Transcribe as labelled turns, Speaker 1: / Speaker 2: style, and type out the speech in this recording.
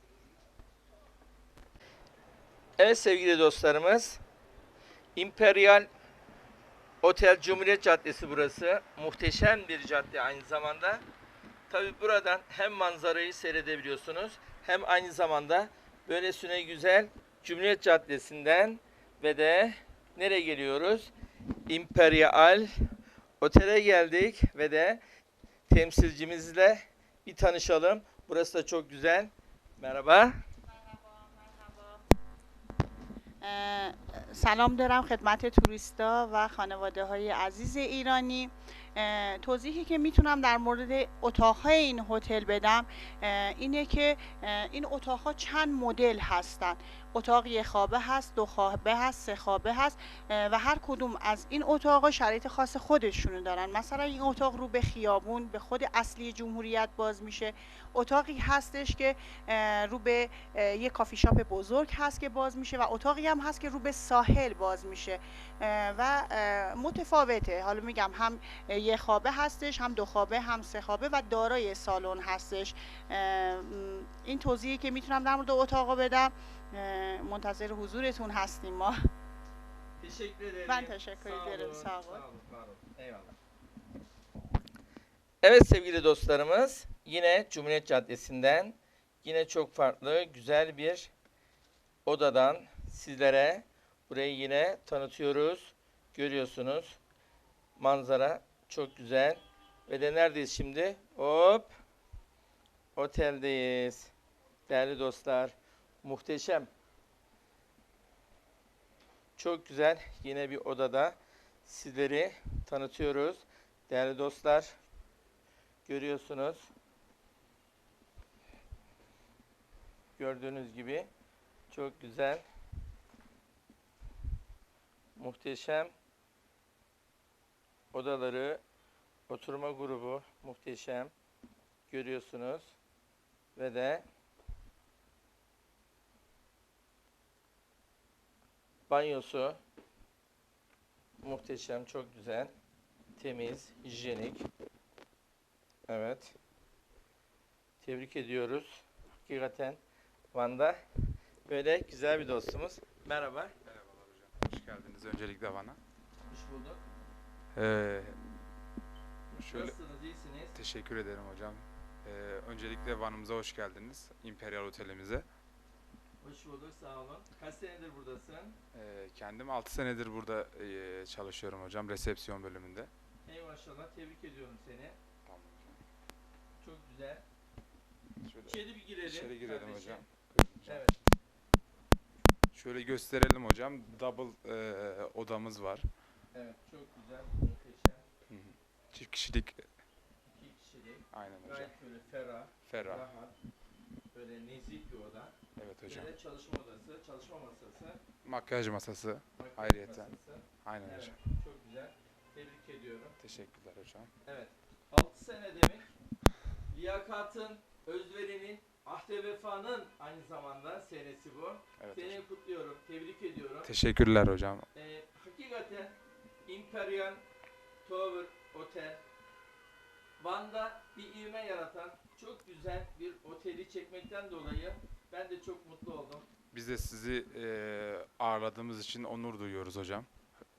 Speaker 1: Evet sevgili dostlarımız. Imperial Otel Cumhuriyet Caddesi burası. Muhteşem bir cadde aynı zamanda. Tabi buradan hem manzarayı seyredebiliyorsunuz hem aynı zamanda böylesine güzel Cumhuriyet Caddesi'nden ve de nereye geliyoruz? Imperial Otel'e geldik ve de temsilcimizle bir tanışalım. Burası da çok güzel. Merhaba.
Speaker 2: سلام دارم خدمت توریستا و خانواده های عزیز ایرانی توضیحی که می‌تونم در مورد اتاقهای این هتل بدم اینه که این اتاقها چند مدل هستن اتاق یک خوابه هست دو خوابه هست سه خوابه هست و هر کدوم از این اتاقها شرایط خاص خودشونو دارن. مثلا این اتاق رو به خیابون به خود اصلی جمهوریت باز میشه. اتاقی هستش که رو به یه کافی شاپ بزرگ هست که باز میشه و اتاقی هم هست که رو به ساحل باز میشه. و متفاوته. حالا میگم هم یه خوابه هستش هم دو خوابه هم سه خوابه و دارای سالن هستش. این توضیحی که می‌تونم در مورد اتاقا بدم. منتظر حضورتون هستیم ما
Speaker 1: Teşekkür ederim.
Speaker 2: Ben teşekkür
Speaker 1: sağ
Speaker 2: ederim. Sağ olun.
Speaker 1: Evet sevgili dostlarımız yine Cumhuriyet Caddesi'nden yine çok farklı güzel bir odadan sizlere burayı yine tanıtıyoruz. Görüyorsunuz manzara çok güzel. Ve de neredeyiz şimdi? Hop! Oteldeyiz. Değerli dostlar muhteşem. Çok güzel yine bir odada sizleri tanıtıyoruz. Değerli dostlar görüyorsunuz. Gördüğünüz gibi çok güzel muhteşem odaları oturma grubu muhteşem görüyorsunuz ve de Banyosu muhteşem, çok güzel. Temiz, hijyenik. Evet. Tebrik ediyoruz. Hakikaten Van'da böyle güzel bir dostumuz. Merhaba.
Speaker 3: Merhabalar hocam. Hoş geldiniz öncelikle bana.
Speaker 1: Hoş bulduk.
Speaker 3: Ee, şöyle
Speaker 1: Nasılsınız? iyisiniz?
Speaker 3: teşekkür ederim hocam. Ee, öncelikle Van'ımıza hoş geldiniz. Imperial Otelimize.
Speaker 1: Hoş bulduk. Sağ olun. Kaç senedir buradasın?
Speaker 3: Ee, kendim 6 senedir burada e, çalışıyorum hocam resepsiyon bölümünde.
Speaker 1: Ey maşallah. Tebrik ediyorum seni.
Speaker 3: Tamam hocam.
Speaker 1: Çok güzel.
Speaker 3: Şöyle
Speaker 1: İçeri bir girelim.
Speaker 3: içeri girelim
Speaker 1: kardeşim.
Speaker 3: hocam.
Speaker 1: Evet.
Speaker 3: Şöyle gösterelim hocam. Double e, odamız var.
Speaker 1: Evet. Çok güzel. Muhteşem.
Speaker 3: Hı hı. Çift kişilik
Speaker 1: İki kişilik.
Speaker 3: aynen hocam.
Speaker 1: Gayet böyle ferah,
Speaker 3: Ferah.
Speaker 1: rahat. Böyle nezih bir oda.
Speaker 3: Evet hocam.
Speaker 1: Böyle çalışma odası, çalışma masası,
Speaker 3: Makyaj masası.
Speaker 1: makyaj
Speaker 3: Ayrıyeten.
Speaker 1: masası.
Speaker 3: Aynen
Speaker 1: Evet,
Speaker 3: hocam.
Speaker 1: çok güzel. Tebrik ediyorum.
Speaker 3: Teşekkürler hocam.
Speaker 1: Evet. 6 sene demek liyakatın, özverinin, ahde vefanın aynı zamanda senesi bu.
Speaker 3: Evet
Speaker 1: Seni
Speaker 3: hocam.
Speaker 1: kutluyorum, tebrik ediyorum.
Speaker 3: Teşekkürler hocam.
Speaker 1: Ee, hakikaten Imperial Tower Otel Van'da bir ivme yaratan çok güzel bir oteli çekmekten dolayı ben de çok mutlu oldum.
Speaker 3: Biz de sizi e, ağırladığımız için onur duyuyoruz hocam.